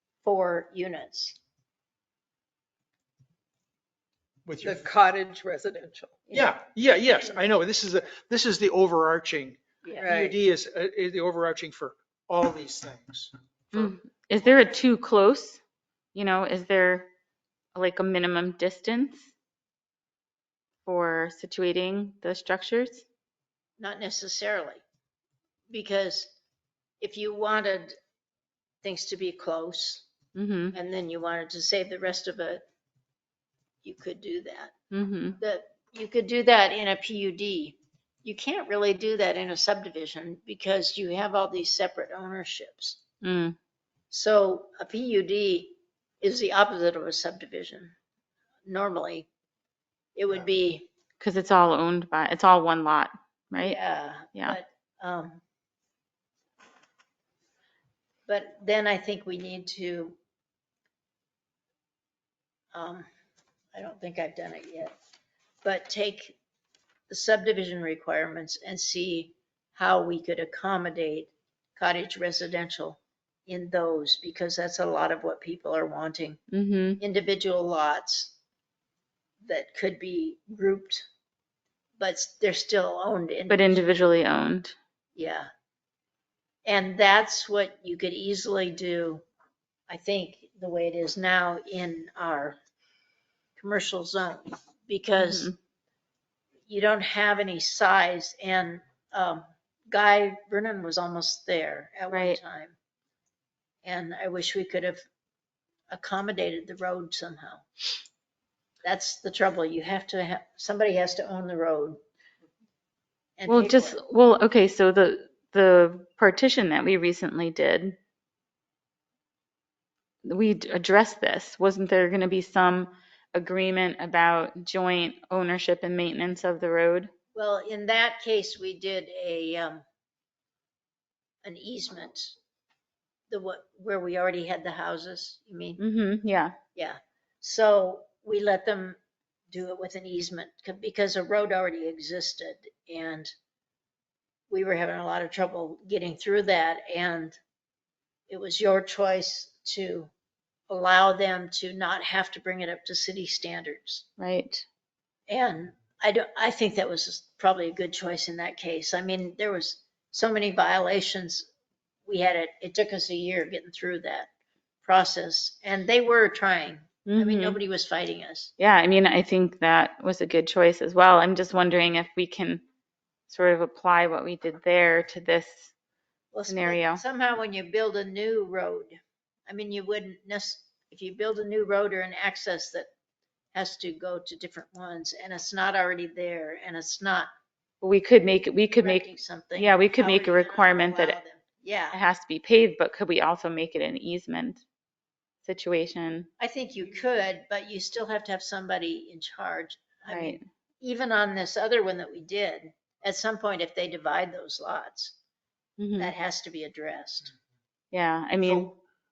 four units. With your, The cottage residential. yeah, yeah, yes, I know. This is, the this is the overarching, Yeah. PUD Right. is, uh, is the overarching for all these things. Mm. Is there a too close? You know, is there like a minimum distance for situating the structures? Not necessarily, because if you wanted things to be close hmm and then you wanted to save the rest of it, you could do that. hmm That, you could do that in a PUD. You can't really do that in a subdivision because you have all these separate ownerships. Mm. So a PUD is the opposite of a subdivision. Normally, it would be, Cause it's all owned by, it's all one lot, right? yeah. Yeah. but, um, But then I think we need to, um, I don't think I've done it yet, but take the subdivision requirements and see how we could accommodate cottage residential in those, because that's a lot of what people are wanting. hmm individual lots that could be grouped, but they're still owned in. But individually owned. Yeah. And that's what you could easily do, I think, the way it is now in our commercial zone, because you don't have any size and, um, Guy Vernon was almost there at one Right. time. And I wish we could have accommodated the road somehow. That's the trouble. You have to have, somebody has to own the road. and Well, pay for just, it. well, okay, so the, the partition that we recently did, we d- addressed this. Wasn't there going to be some agreement about joint ownership and maintenance of the road? Well, in that case, we did a, um, an easement, the what, where we already had the houses, you mean? Mm-hmm, yeah. Yeah. So we let them do it with an easement c- because a road already existed and we were having a lot of trouble getting through that and it was your choice to allow them to not have to bring it up to city standards. Right. And I don't, I think that was probably a good choice in that case. I mean, there was so many violations. We had it, it took us a year getting through that process and they were trying. I mean, Mhm. nobody was fighting us. Yeah, I mean, I think that was a good choice as well. I'm just wondering if we can sort of apply what we did there to this. Well, some- Scenario. Somehow when you build a new road, I mean, you wouldn't necess, if you build a new road or an access that has to go to different ones and it's not already there and it's not We could make, it. we could make, correcting something. yeah, we could how make a are you gonna requirement that allow it them? Yeah, it has to be paved, but could we also make it an easement situation? I think you could, but you still have to have somebody in charge. I mean, Right. Even on this other one that we did, at some point, if they divide those lots, Mhm. that has to be addressed. Yeah, I mean, So-